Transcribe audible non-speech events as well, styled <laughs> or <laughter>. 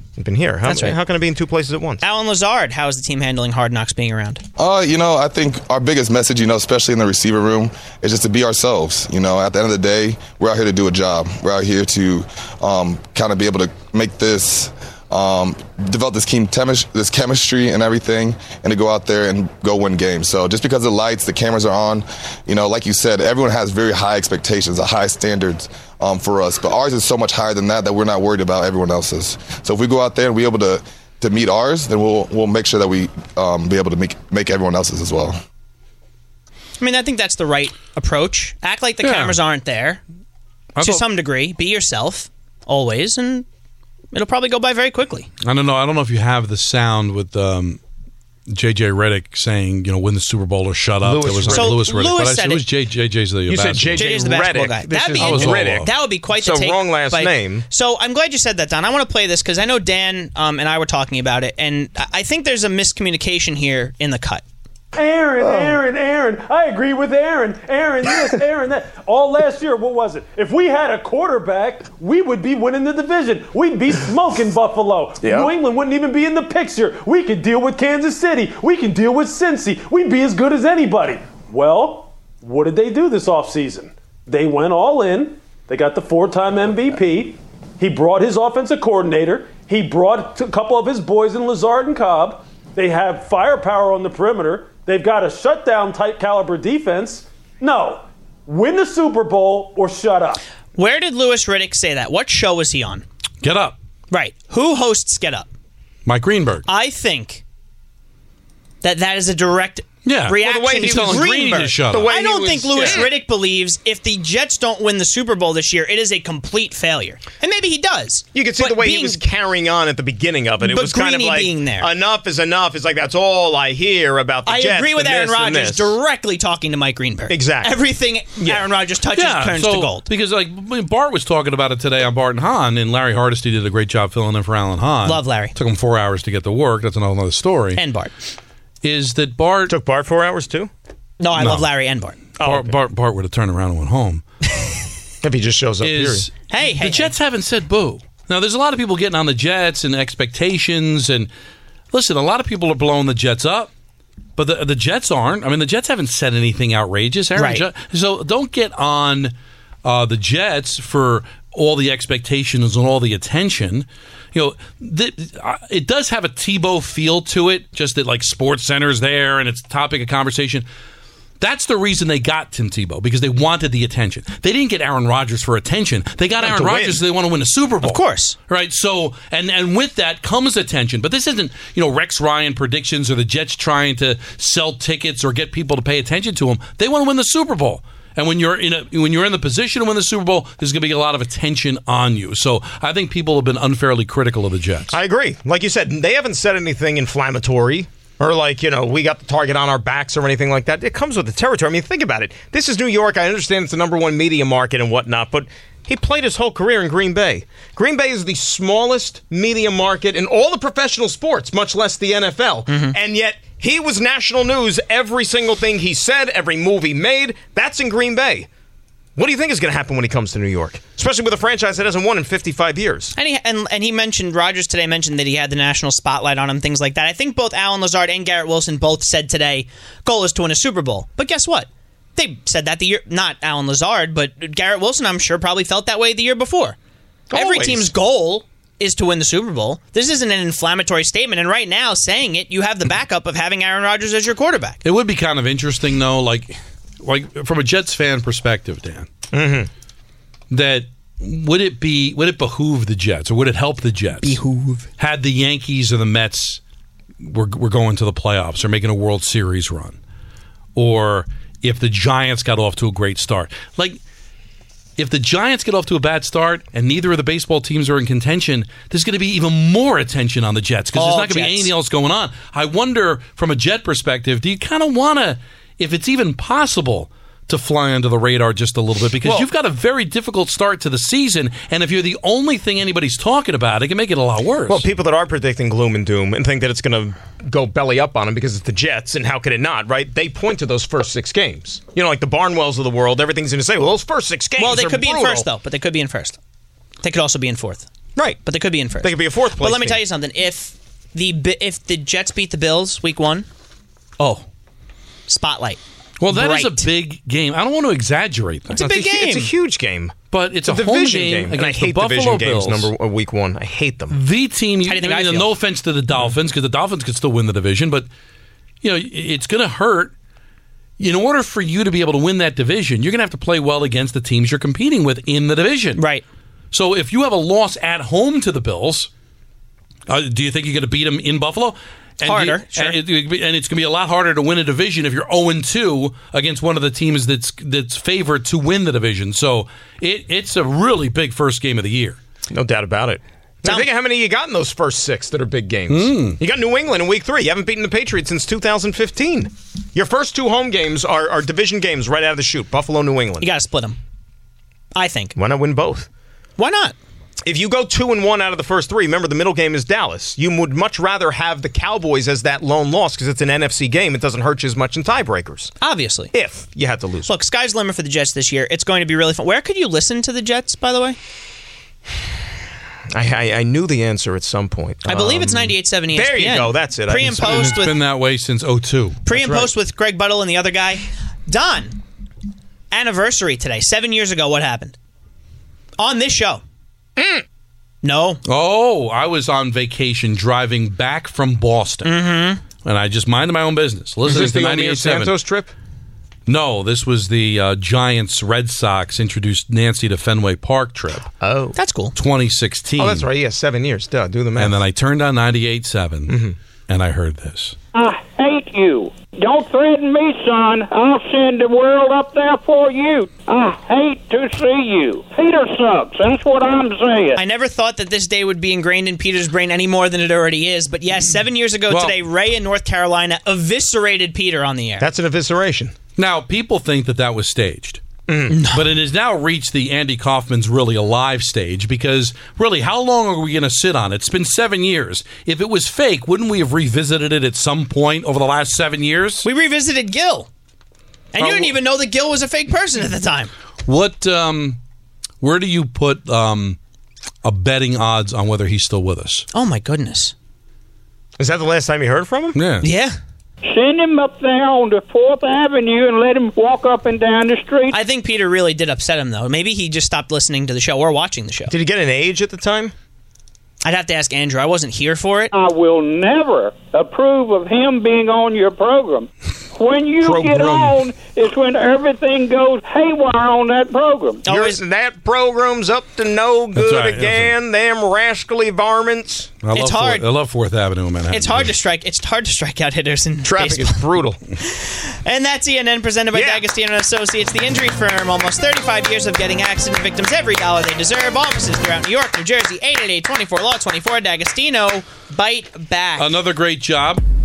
I've been here. How, That's right. how can I be in two places at once? Alan Lazard, how is the team handling Hard Knocks being around? Uh, you know, I think our biggest message, you know, especially in the receiver room, is just to be ourselves. You know, at the end of the day, we're out here to do a job. We're out here to um, kind of be able to make this, um, develop this team temis- this chemistry and everything, and to go out there and go win games. So just because the lights, the cameras are on, you know, like you said, everyone has very high expectations, a high standards um, for us. But ours is so much higher than that that we're not worried about everyone else's. So if we go out there and we're able to to meet ours, then we'll we'll make sure that we um, be able to make make everyone else's as well. I mean, I think that's the right approach. Act like the Yeah. cameras aren't there How to about- some degree. Be yourself always, and it'll probably go by very quickly. I don't know. I don't know if you have the sound with um, JJ Reddick saying, you know, win the Super Bowl or shut up. Lewis There was Riddick. So Lewis Reddick. Lewis but I said said, it was it- J, JJ's the You said basketball guy. JJ's the basketball guy. This That'd is- be, I was all interesting. off. that would be quite the So take. wrong last but- name. So I'm glad you said that, Don. I want to play this because I know Dan um, and I were talking about it, and I I think there's a miscommunication here in the cut. Aaron, Aaron, Aaron. I agree with Aaron. Aaron <laughs> this, Aaron that. All last year, what was it? If we had a quarterback, we would be winning the division. We'd be <laughs> smoking Buffalo. Yeah. New England wouldn't even be in the picture. We could deal with Kansas City. We can deal with Cincy. We'd be as good as anybody. Well, what did they do this offseason? They went all in. They got the four time MVP. He brought his offensive coordinator. He brought a couple of his boys in Lazard and Cobb. They have firepower on the perimeter. They've got a shutdown type caliber defense. No, win the Super Bowl or shut up. Where did Lewis Riddick say that? What show was he on? Get Up. Right. Who hosts Get Up? Mike Greenberg. I think that that is a direct Yeah. reaction Well, the way he to was- Green Greenberg. to shut The up. way I he don't was- think Lewis yeah. Riddick believes if the Jets don't win the Super Bowl this year, it is a complete failure. And maybe he does. You can see the way he was carrying on at the beginning of it. It But was kind of Greeny like being there. enough is enough. It's like that's all I hear about the I Jets. agree with and Aaron this and Rodgers this. directly talking to Mike Greenberg. Exactly. Everything Aaron Rodgers touches turns so- to gold. Because like when Bart was talking about it today on Bart and Hahn, and Larry Hardesty did a great job filling in for Alan Hahn. Love Larry. Took him four hours to get to work. That's another another story. And Bart. Is that Bart took Bart four hours too? No, I No. Uh, love Larry and Bart. Bart, Bart, Bart would have turned around and <laughs> went home. if he just shows up. hey, hey, the Jets haven't said boo. Now, there's a lot of people getting on the Jets and expectations, and listen, a lot of people are blowing the Jets up, but the, the Jets aren't. I mean, the Jets haven't said anything outrageous. Aaron Right. Jud- so don't get on uh, the Jets for all the expectations and all the attention. You know, th- uh, it does have a Tebow feel to it, just that like Sports Center's there and it's a topic of conversation. That's the reason they got Tim Tebow because they wanted the attention. They didn't get Aaron Rodgers for attention. They got No, Aaron to win. Rodgers. so They want to win a Super Bowl, of course, right? So, and and with that comes attention. But this isn't you know Rex Ryan predictions or the Jets trying to sell tickets or get people to pay attention to them. They want to win the Super Bowl. And when you're in a when you're in the position to win the Super Bowl, there's going to be a lot of attention on you. So I think people have been unfairly critical of the Jets. I agree. Like you said, they haven't said anything inflammatory or like, you know, we got the target on our backs or anything like that. It comes with the territory. I mean, think about it. This is New York. I understand it's the number one media market and whatnot, but He played his whole career in Green Bay. Green Bay is the smallest media market in all the professional sports, much less the NFL. And yet, he was national news every single thing he said, every move he made. That's in Green Bay. What do you think is going to happen when he comes to New York? Especially with a franchise that hasn't won in 55 years. And he and, and he mentioned Rogers today mentioned that he had the national spotlight on him, things like that. I think both Alan Lazard and Garrett Wilson both said today, goal is to win a Super Bowl. But guess what? They said that the year not Alan Lazard, but Garrett Wilson, I'm sure, probably felt that way the year before. Every Always. team's goal is to win the Super Bowl. This isn't an inflammatory statement, and right now saying it, you have the backup of having Aaron Rodgers as your quarterback. It would be kind of interesting though, like like from a Jets fan perspective, Dan. That would it be would it behoove the Jets or would it help the Jets? Behoove had the Yankees or the Mets were were going to the playoffs or making a World Series run, or if the Giants got off to a great start, like. If the Giants get off to a bad start and neither of the baseball teams are in contention, there's going to be even more attention on the Jets because there's All not going to be Jets. anything else going on. I wonder, from a Jet perspective, do you kind of want to, if it's even possible, to fly under the radar just a little bit because you've got a very difficult start to the season, and if you're the only thing anybody's talking about, it can make it a lot worse. Well, people that are predicting gloom and doom and think that it's going to go belly up on them because it's the Jets, and how could it not, right? They point to those first six games. You know, like the Barnwells of the world, everything's going to say, well, those first six games Well, they are could be in brutal. first though, but they could be in first. They could also be in fourth. Right, but they could be in first. They could be a fourth place But let me team. tell you something. If the Bi- if the Jets beat the Bills week one, oh, spotlight. Well, that is Bright. a big game. I don't want to exaggerate that. It's a big game. It's a huge game. But it's a, home division game And I against the hate Buffalo division games, Bills. number uh, week one. I hate them. the team. You, How do you think I I mean, feel? no offense to the Dolphins, because the Dolphins could still win the division, but you know it's going to hurt. In order for you to be able to win that division, you're going to have to play well against the teams you're competing with in the division. Right. So if you have a loss at home to the Bills, uh, do you think you're going to beat them in Buffalo? And Harder, you- sure. and, it- and it's going to be a lot harder to win a division if you're 0 2 against one of the teams that's that's favored to win the division. So it, it's a really big first game of the year. No doubt about it. Now, think of how many you got in those first six that are big games. Hmm. You got New England in week three. You haven't beaten the Patriots since 2015. Your first two home games are, are division games right out of the chute Buffalo, New England. You got to split them. I think. Why not win both? Why not? If you go two and one out of the first three, remember the middle game is Dallas. You would much rather have the Cowboys as that lone loss because it's an NFC game. It doesn't hurt you as much in tiebreakers. Obviously. If you had to lose. Look, sky's the limit for the Jets this year. It's going to be really fun. Where could you listen to the Jets, by the way? I, I, I knew the answer at some point. I believe it's Um, 98.7 ESPN. There you go. That's it. I Pre and just- post with that way since 02. pre and post with Greg Buttle and the other guy. Don, anniversary today. Seven years ago, what happened? On this show. No. Oh, I was on vacation driving back from Boston. Mm-hmm. And I just minded my own business. Is Listening this to the Omeo 98.7. Santos trip? No, this was the uh, Giants Red Sox introduced Nancy to Fenway Park trip. Oh. That's cool. 2016. Oh, that's right. Yeah, seven years. Duh, do the math. And then I turned on 98.7 Mm-hmm. and I heard this. I hate you. Don't threaten me, son. I'll send the world up there for you. I hate to see you. Peter sucks. That's what I'm saying. I never thought that this day would be ingrained in Peter's brain any more than it already is. But yes, seven years ago Well- today, Ray in North Carolina eviscerated Peter on the air. That's an evisceration. Now, people think that that was staged. Mm. But it has now reached the Andy Kaufman's really alive stage because, really, how long are we going to sit on it? It's been seven years. If it was fake, wouldn't we have revisited it at some point over the last seven years? We revisited Gil. And you didn't even know that Gil was a fake person at the time. What, um, where do you put um, a betting odds on whether he's still with us? Oh, my goodness. Is that the last time you heard from him? Yeah. Yeah. Send him up there on the Fourth Avenue and let him walk up and down the street. I think Peter really did upset him, though. Maybe he just stopped listening to the show or watching the show. Did he get an age at the time? I'd have to ask Andrew. I wasn't here for it. I will never approve of him being on your program. When you get Program. on is when everything goes haywire on that program. Oh, You're- that program's up to no good right, that's again. Them rascally varmints. I love Fourth, I love Fourth Avenue in Manhattan. It's hard to strike. It's hard to strike out hitters in Traffic baseball. is brutal. And that's ENN presented by D'Agostino and Associates, the injury firm. Almost 35 years of getting accident victims every dollar they deserve. Offices throughout New York, New Jersey, 888 24 Law 24. D'Agostino, bite back. Another great job.